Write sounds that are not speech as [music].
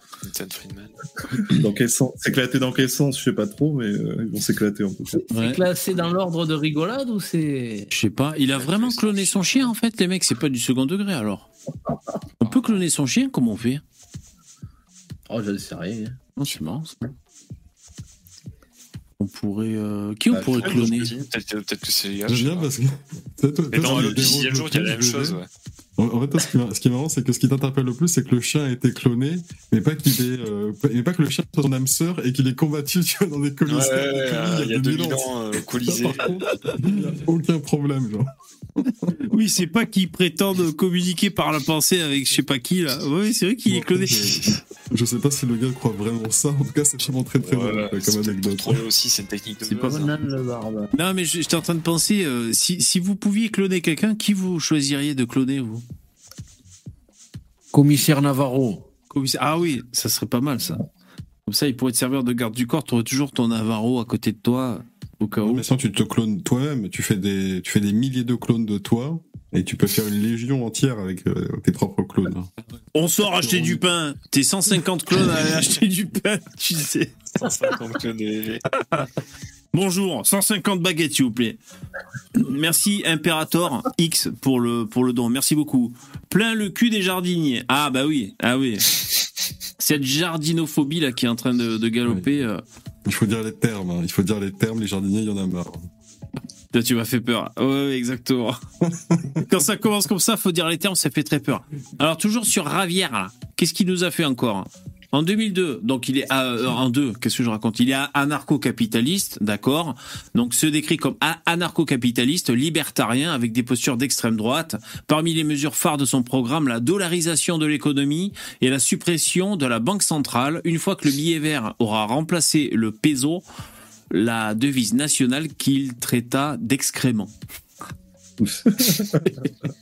Milton Friedman. [coughs] Dans quel sens S'éclater dans quel sens Je sais pas trop, mais euh, ils vont s'éclater en tout cas. Ouais. C'est classé dans l'ordre de rigolade ou c'est. Je sais pas, il a vraiment cloné son chien en fait, les mecs, c'est pas du second degré alors. On peut cloner son chien, comment on fait Oh, je ne sais rien. Non, c'est marrant ça. On pourrait. euh, Qui on Bah, pourrait je- cloner Peut-être peut-être que c'est les J'aime bien parce que. Mais dans le dixième jour, il y a la même chose, ouais. En, fait, toi, ce qui, est marrant, c'est que ce qui t'interpelle le plus, c'est que le chien a été cloné, mais pas qu'il est, euh, mais pas que le chien soit son âme sœur et qu'il est combattu, tu vois, dans des Ouais, colisées. ouais, ouais, colis il y a 2000 ans. ans, euh, par contre, il n'y a aucun problème, genre. [laughs] Oui, c'est pas qu'ils prétendent communiquer par la pensée avec je sais pas qui là. Oui, c'est vrai qu'il est cloné. Je, je sais pas si le gars croit vraiment ça. En tout cas, c'est vraiment très très c'est comme anecdote. aussi, c'est une technique de C'est pas mal. hein. Conan le barbe. Non, mais je- j'étais en train de penser, euh, si, si vous pouviez cloner quelqu'un, qui vous choisiriez de cloner, vous? Commissaire Navarro. Commissaire- Ah oui, ça serait pas mal, ça. Comme ça, il pourrait te servir de garde du corps, tu aurais toujours ton Navarro à côté de toi, au cas où. Mais sinon, tu te clones toi-même, tu fais des, tu fais des milliers de clones de toi, et tu peux faire une légion entière avec euh, tes propres clones. On sort acheter du pain. T'es 150 clones à aller [laughs] acheter du pain, tu sais. 150 clones. Bonjour, 150 baguettes, s'il vous plaît. Merci, Imperator X, pour le, pour le don. Merci beaucoup. Plein le cul des jardiniers. Ah, bah oui, ah oui. Cette jardinophobie, là, qui est en train de, de galoper. euh, Il faut dire les termes, hein. il faut dire les termes, les jardiniers, il y en a marre. Là, tu m'as fait peur. Ouais, exactement. [laughs] Quand ça commence comme ça, faut dire les termes, ça fait très peur. Alors, toujours sur Ravière. Qu'est-ce qu'il nous a fait encore? En 2002, donc il est à- euh, en deux, qu'est-ce que je raconte? Il est anarcho-capitaliste, d'accord? Donc se décrit comme anarcho-capitaliste, libertarien, avec des postures d'extrême droite. Parmi les mesures phares de son programme, la dollarisation de l'économie et la suppression de la banque centrale. Une fois que le billet vert aura remplacé le peso, la devise nationale qu'il traita d'excrément.